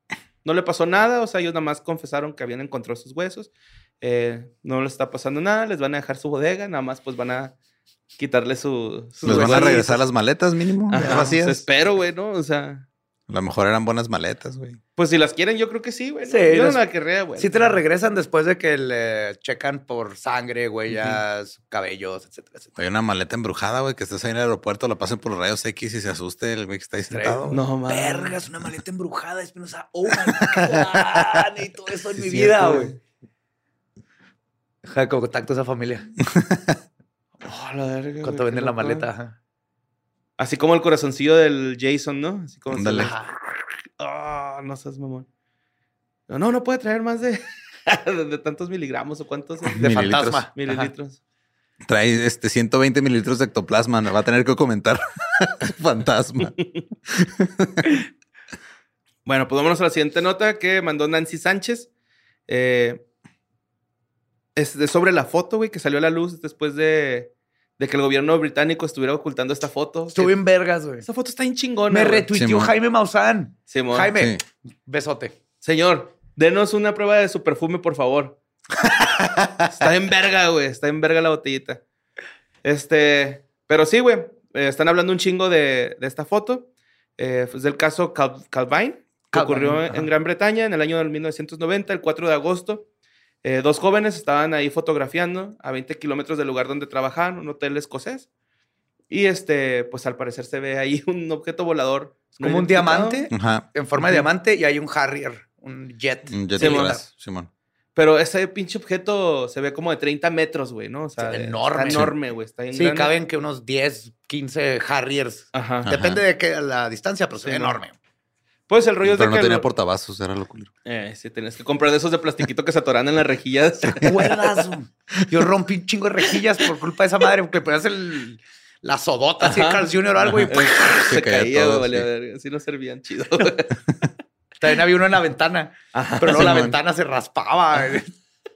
no le pasó nada. O sea, ellos nada más confesaron que habían encontrado sus huesos. Eh, no les está pasando nada. Les van a dejar su bodega. Nada más, pues van a quitarle su. sus Les van a huesos. regresar las maletas mínimo. ya Ajá, vacías. pues, espero, güey, ¿no? O sea. A lo mejor eran buenas maletas, güey. Pues si las quieren, yo creo que sí, güey. ¿no? Sí, yo las- no la querría, güey. Sí te la regresan después de que le checan por sangre, huellas, cabellos, etcétera, etcétera. Hay una maleta embrujada, güey, que estés ahí en el aeropuerto, la pasen por los rayos X y se asuste el güey que está ahí sentado. güey. No, mames. Vergas, una maleta embrujada, Espinosa. Oh, my God. Y todo eso en Sí, mi cierto, vida, güey. güey. Jaco, contacto a esa familia. Oh, la verga, ¿Cuánto güey, qué venden la locura. maleta? Ajá. Así como el corazoncillo del Jason, ¿no? Así como. Ándale. Ah, no seas mamón. No, no, no puede traer más de, de tantos miligramos o cuántos. eh, De Mililitros. fantasma. Ajá. Mililitros. Trae este 120 mililitros de ectoplasma. no Va a tener que comentar fantasma. Bueno, pues vámonos a la siguiente nota que mandó Nancy Sánchez. Eh, es de- sobre la foto, güey, que salió a la luz después de, de que el gobierno británico estuviera ocultando esta foto. Estuvo Que- bien vergas, güey. Esta foto está bien chingona. Me güey. retuiteó Simón. Jaime Maussan. Simón. Jaime, Sí. besote. Señor, denos una prueba de su perfume, por favor. está en verga, güey. Está en verga la botellita. Este, pero sí, güey. eh, están hablando un chingo de, de esta foto. Eh, es del caso Cal- Calvine, que Calvine, ocurrió ajá. en Gran Bretaña en el año del 1990, el 4 de agosto. Eh, dos jóvenes estaban ahí fotografiando a 20 kilómetros del lugar donde trabajaban, un hotel escocés. Y este, pues al parecer se ve ahí un objeto volador. no Como un identificado. diamante Ajá. Mm, en forma de diamante y hay un Harrier, un jet. Un jet Simón. atrás, Simón. Pero ese pinche objeto se ve como de 30 metros, güey, ¿no? O sea, Sí, de- enorme. Está enorme, güey. Está bien Sí, grande. caben que unos 10, 15 Harriers. Ajá. Ah. Depende de que la distancia, pero es Sí, enorme. Pues el rollo Pero es de no que. tenía lo- portavasos, era lo culero. Eh, sí, tenías que comprar de esos de plastiquito que se atoran en las rejillas. Cuerdas. Yo rompí un chingo de rejillas por culpa de esa madre, porque ponías el, la sodota así de Carl Jr. o algo y pues, se caía caía, todo, güey. vale, sí. verga. Así no servían chido. güey. También había uno en la ventana, pero luego la Simón. ventana se raspaba. Pues, güey.